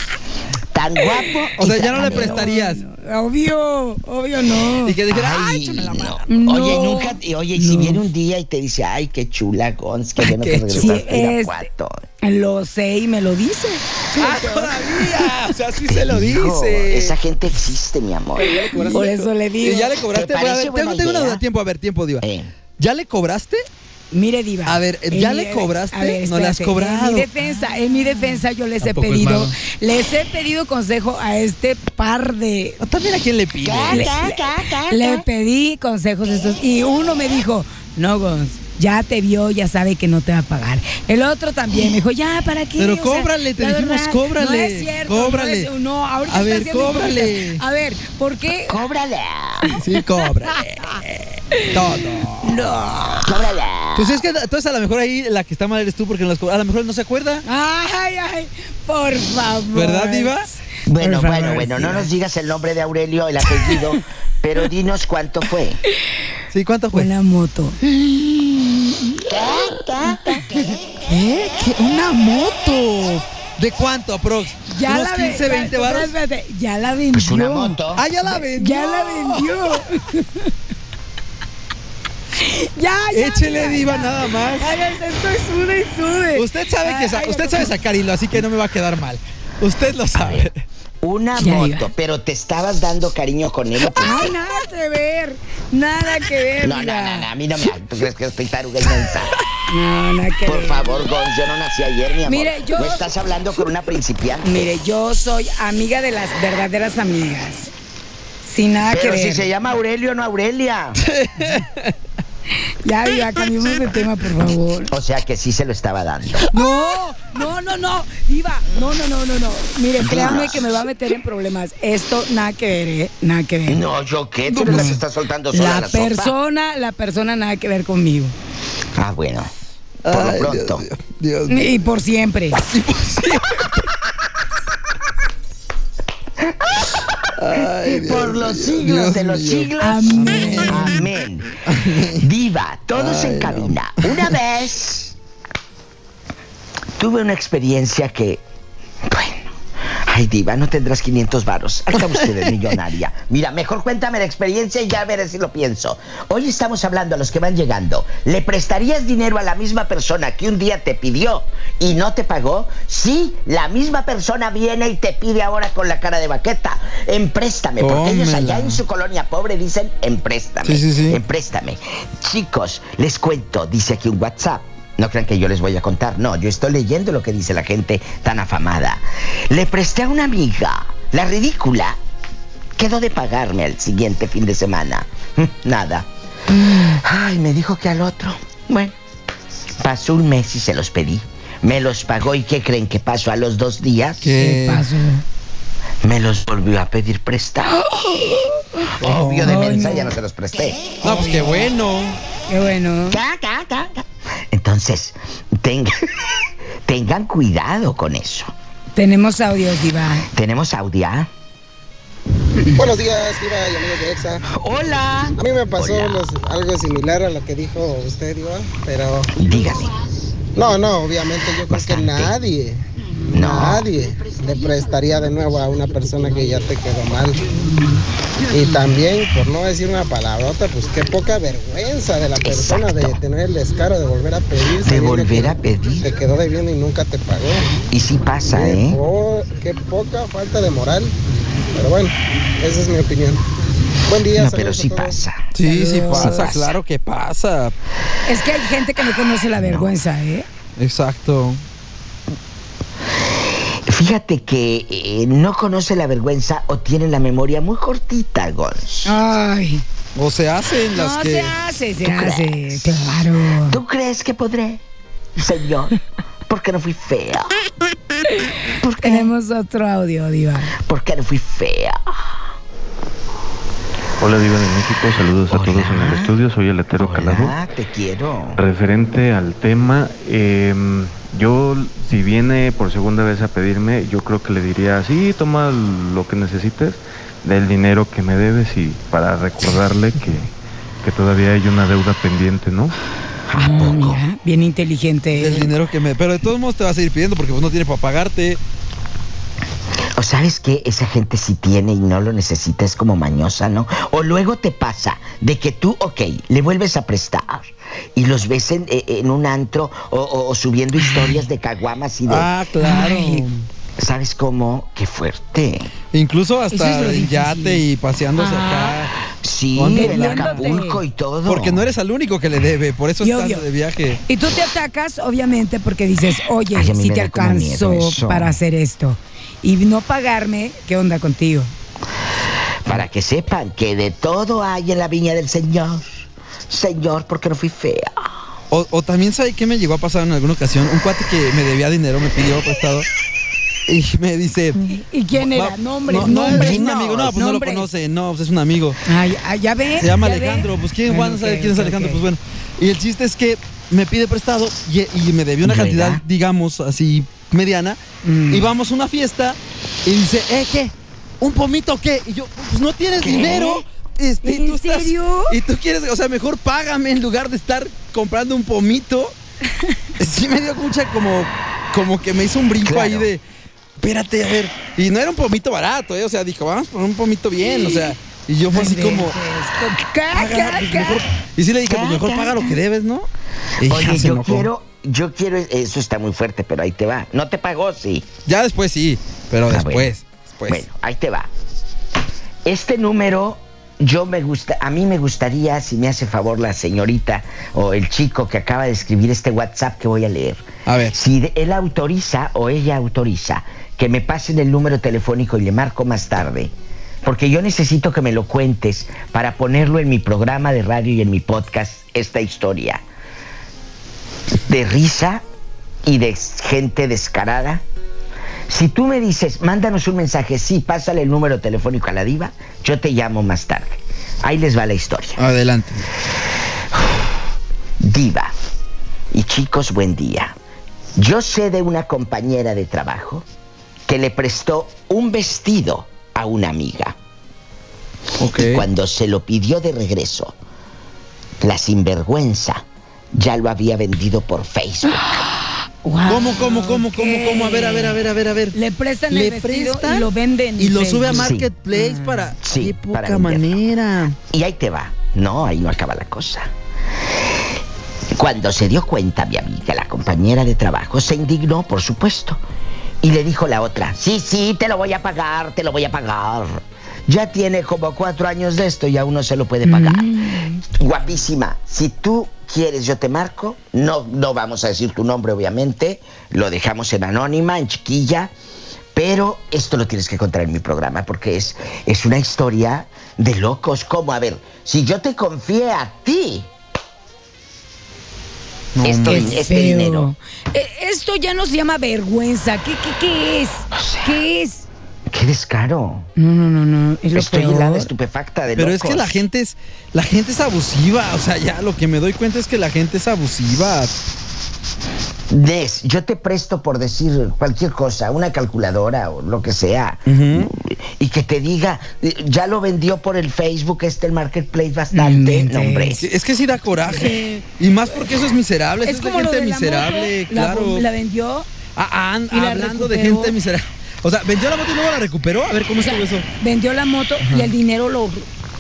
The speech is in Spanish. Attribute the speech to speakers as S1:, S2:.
S1: tan guapo.
S2: O
S1: y
S2: sea, ya no le prestarías.
S3: No, obvio, obvio no.
S2: Y que dijera, ay,
S1: Ay,
S2: échame la mano.
S1: no.
S3: No.
S1: Oye, nunca, y oye, y si viene un día y te dice, ay, qué chula, Gons, que yo no
S2: Qué
S1: te
S2: chula.
S1: regresaste a Irapuato.
S3: Lo sé y me lo dice.
S2: Ah, todavía. O sea, sí se lo
S1: Hijo,
S2: dice.
S1: esa gente existe, mi amor.
S3: Por eso le
S2: Y
S3: digo.
S2: ya le cobraste.
S1: ¿Te
S2: Bueno, a ver, tengo, una duda. Tiempo, a ver, tiempo, Diva.
S1: Eh,
S2: ¿Ya le cobraste?
S3: Mire, Diva.
S2: A ver, ¿ya
S3: mi-
S2: le cobraste? No le has cobrado.
S3: En mi defensa, en mi defensa yo les he pedido, les he pedido consejo a este par de
S2: ¿O también a quién le pide?
S3: le, le pedí consejos estos y uno me dijo, no, Gons, ya te vio, ya sabe que no te va a pagar. El otro también me dijo, ya, ¿para qué?
S2: Pero
S3: O sea,
S2: cóbrale, te
S3: la
S2: dijimos,
S3: verdad,
S2: cóbrale,
S3: No es cierto,
S2: cóbrale.
S3: No, es- no, ahorita
S2: A
S3: está
S2: ver,
S3: haciendo
S2: cóbrale.
S3: A ver, ¿por qué?
S1: cóbrale,
S2: Sí, cóbrale. Todo.
S1: cóbrale.
S2: Pues es que entonces a lo mejor ahí la que está mal eres tú porque no las a lo mejor no se acuerda.
S3: Ay, ay, por favor.
S2: ¿Verdad, Diva?
S1: Bueno, bueno, bueno, no nos digas el nombre de Aurelio, el apellido, pero dinos cuánto fue.
S2: Sí, ¿cuánto fue?
S3: Una moto.
S2: ¿Qué? ¿Qué? ¿Una moto? ¿De cuánto, aprox?
S3: Ya
S2: ¿Unos
S3: la ve-
S2: 15, 20
S3: espérate,
S2: baros?
S3: espérate, Ya la vendió.
S1: Pues una moto.
S2: Ah, ya la vendió.
S3: Ya la vendió. ya, ya.
S2: Échele diva nada más.
S3: Ay, ay, estoy sude y sude.
S2: Usted sabe que sa-
S3: Ay,
S2: usted
S3: ay,
S2: sabe sacar hilo, así que no me va a quedar mal. Usted lo sabe.
S1: Una
S3: Ya
S1: moto,
S3: iba.
S1: pero te estabas dando cariño con él. ¿o por
S3: Ay, nada que ver. Nada que ver.
S1: No, no, no, no, a mí no me. ¿Tú crees que estoy taruga y?
S3: No, nada que
S1: Por
S3: ver.
S1: favor, Gonz, yo no nací ayer, mi amor.
S3: Mire, yo-
S1: No estás hablando con una principiante.
S3: Mire, yo soy amiga de las verdaderas amigas. Sin nada
S1: pero
S3: que
S1: si
S3: ver.
S1: se llama Aurelio, no Aurelia.
S3: Ya, ya, cambiemos de tema, por favor.
S1: O sea que sí se lo estaba dando.
S3: No, no, no, no, Diva, no, no, no, no, no. Mire, créame que me va a meter en problemas. Esto nada que ver, ¿eh? Nada que ver.
S1: No, ¿yo qué? Tú eres la que está soltando sola la,
S3: La
S1: sopa.
S3: persona, la persona nada que ver conmigo.
S1: Ah, bueno. por lo
S2: Ay, Dios
S1: pronto.
S2: Dios mío.
S3: Y por siempre.
S2: Ay, Dios
S1: Por los siglos
S2: Dios
S1: de los
S2: mío.
S1: siglos.
S3: Amén.
S1: Amén. Todos en cabina. Una vez tuve una experiencia que, bueno, ay Diva, no tendrás 500 varos. Acá usted es millonaria. Mira, mejor cuéntame la experiencia y ya veré si lo pienso. Hoy estamos hablando a los que van llegando. ¿Le prestarías dinero a la misma persona que un día te pidió y no te pagó? Sí, la misma persona viene y te pide ahora con la cara de baqueta. Empréstame, porque ellos allá en su colonia pobre dicen empréstame.
S2: Sí, sí, sí.
S1: Empréstame. Chicos, les cuento, dice aquí un WhatsApp. No crean que yo les voy a contar, no, yo estoy leyendo lo que dice la gente tan afamada. Le presté a una amiga, la ridícula, quedó de pagarme al siguiente fin de semana. Nada. Ay, me dijo que al otro. Bueno, pasó un mes y se los pedí. Me los pagó y ¿qué creen que pasó a los dos días?
S3: ¿Qué
S2: ¿Qué?
S3: pasó?
S1: Me los volvió a pedir prestado. Obvio de
S3: Ay,
S1: mensa
S3: no.
S1: ya no se los presté.
S2: No, pues qué bueno.
S3: Qué bueno.
S1: Ca, ca, ca, ca. Entonces, tengan, tengan cuidado con eso.
S3: Tenemos audios, Diva.
S1: ¿Tenemos audio?
S4: Buenos días, Diva y amigos de EXA.
S1: Hola.
S4: A mí me pasó los- algo similar a lo que dijo usted, Diva, pero
S1: Dígame.
S4: no, no, obviamente yo creo
S1: Bastante.
S4: que nadie,
S1: No.
S4: nadie le prestaría de nuevo a una persona que ya te quedó mal. Y también, por no decir una palabrota, pues qué poca vergüenza de la persona de tener el descaro de volver a pedir.
S1: De volver
S4: que
S1: a pedir.
S4: Te quedó debiendo y nunca te pagó.
S1: Y sí pasa,
S4: Qué,
S1: ¿eh?
S4: po- qué poca falta de moral. Pero bueno, esa es mi opinión. Buen día.
S1: No, pero sí pasa.
S2: Sí, sí pasa. claro que pasa.
S3: Es que hay gente que no conoce la vergüenza, ¿eh?
S2: Exacto.
S1: Fíjate que eh, no conoce la vergüenza o tiene la memoria muy cortita, Gons.
S3: Ay.
S2: O se hacen las
S3: No,
S2: que.
S3: se hace, se
S1: ¿Tú
S3: hace.
S1: crees?
S3: Claro.
S1: ¿Tú crees que podré, señor? Porque no fui fea. ¿Por qué?
S3: Tenemos otro audio, Diva.
S1: Porque no fui fea.
S5: Hola Diva de México, saludos a todos en el estudio, soy el Etero Calado.
S1: Hola, te quiero.
S5: Referente al tema, em, yo si viene por segunda vez a pedirme, yo creo que le diría, sí, toma lo que necesites del dinero que me debes y para recordarle que, que todavía hay una deuda pendiente, ¿no?
S1: ¿A
S3: Ah, mira, bien inteligente.
S2: El dinero que me. Pero de todos modos te va a seguir pidiendo porque pues no tiene para pagarte.
S1: O sabes que esa gente sí tiene y no lo necesita, es como mañosa, ¿no? O luego te pasa de que tú, ok, le vuelves a prestar y los ves en, eh, en un antro o, o- o subiendo historias de caguamas y de...
S2: Ah, claro.
S3: Ay.
S1: ¿Sabes cómo? Qué fuerte.
S2: Incluso
S3: es
S2: hasta
S3: difícil.
S2: yate y paseándose
S3: Ah.
S2: acá.
S1: Sí, en. Acapulco y todo.
S2: Porque no eres el único que le debe, por eso
S3: Y
S2: estás
S3: obvio.
S2: de viaje.
S3: Y tú te atacas, obviamente, porque dices, oye,
S1: Ay,
S3: si te
S1: eso.
S3: para hacer esto y no pagarme, ¿qué onda contigo?
S1: Para que sepan que de todo hay en la viña del Señor. Señor, porque no fui fea.
S2: O, o también, ¿sabe qué me llegó a pasar en alguna ocasión? Un cuate que me debía dinero, me pidió prestado. Y me dice.
S3: ¿Y quién era? Nombres,
S2: no, no, es un amigo. No, pues no lo conoce. No, pues es un amigo.
S3: Ay, ay, ya ve.
S2: Se llama
S3: ve.
S2: Alejandro. Pues quién,
S3: Bueno,
S2: sabe quién es Alejandro. Pues bueno. Y el chiste es que me pide prestado y, y me debió una
S1: ¿Verdad?
S2: cantidad, digamos, así mediana.
S3: Mm.
S2: Y vamos a una fiesta y dice, ¿eh, qué? ¿Un pomito qué? Y yo, pues no tienes
S1: ¿Qué?
S2: dinero. Este, y
S3: ¿En
S2: tú estás- y tú quieres, o sea, mejor págame en lugar de estar comprando un pomito. sí me dio mucha como, como que me hizo un brinco
S1: Claro.
S2: ahí de, espérate, a ver. Y no era un pomito barato, ¿eh? O sea, dijo, vamos por un pomito bien, o sea. Y yo fue así como,
S3: ¿Qué,
S2: "Paga,
S3: qué,
S2: pues,
S3: qué?
S2: mejor". Y sí le dije, pues mejor paga lo que debes, ¿no? Y
S1: Oye, yo quiero, yo quiero, eso está muy fuerte, pero ahí te va. No te pagó, sí.
S2: Ya después sí, pero
S1: Ah,
S2: después, después.
S1: Bueno, ahí te va. Este número, yo me gusta, a mí me gustaría, si me hace favor la señorita o el chico que acaba de escribir este WhatsApp que voy a leer.
S2: A ver.
S1: Si de- él autoriza o ella autoriza que me pasen el número telefónico y le marco más tarde. Porque yo necesito que me lo cuentes para ponerlo en mi programa de radio y en mi podcast, esta historia. De risa y de gente descarada. Si tú me dices, mándanos un mensaje, sí, pásale el número telefónico a la diva, yo te llamo más tarde. Ahí les va la historia.
S2: Adelante.
S1: Diva, y chicos, buen día. Yo sé de una compañera de trabajo que le prestó un vestido a una amiga. Y cuando se lo pidió de regreso, la sinvergüenza ya lo había vendido por Facebook.
S3: Guau,
S2: ¿Cómo, cómo, cómo, cómo, cómo? A ver, a ver, a ver, a ver, a ver.
S3: Le prestan
S2: Le
S3: el vestido
S2: prestan
S3: y lo venden.
S2: Y lo sube a. Marketplace para.
S1: Sí,
S2: Qué
S1: para
S2: poca
S1: venderlo.
S2: manera.
S1: Y ahí te va. No, ahí no acaba la cosa. Cuando se dio cuenta mi amiga, la compañera de trabajo, se indignó, por supuesto. Y le dijo la otra, sí, sí, te lo voy a pagar, te lo voy a pagar. Ya tiene como cuatro años de esto y aún no se lo puede pagar. Guapísima, si tú quieres yo te marco, no, no vamos a decir tu nombre obviamente, lo dejamos en anónima, en chiquilla, pero esto lo tienes que contar en mi programa porque es, es una historia de locos. Como, a ver, si yo te confié a ti
S2: No,
S1: esto, este dinero,
S3: Eh, Esto ya nos llama vergüenza. ¿Qué, qué, qué es? ¿Qué es?
S1: Qué descaro.
S3: No, no, no, no. Es lo
S1: Estoy
S3: peor.
S1: helada, estupefacta de
S2: Pero
S1: locos.
S2: es que la gente es. La gente es abusiva. O sea, ya lo que me doy cuenta es que la gente es abusiva.
S1: Des, yo te presto por decir cualquier cosa, una calculadora o lo que sea, y que te diga, ya lo vendió por el Facebook, este el Marketplace bastante. No, hombre.
S2: Es que sí da coraje. Y más porque eso es miserable.
S3: Es
S2: eso es
S3: como
S2: de
S3: lo
S2: gente
S3: de la
S2: miserable,
S3: moto, la-
S2: claro.
S3: La, vendió,
S2: Ah, ah,
S3: la
S2: hablando de gente miserable. O sea, vendió la moto y luego la recuperó. A ver cómo
S3: o sea,
S2: estuvo eso.
S3: vendió la moto y el dinero lo.
S2: O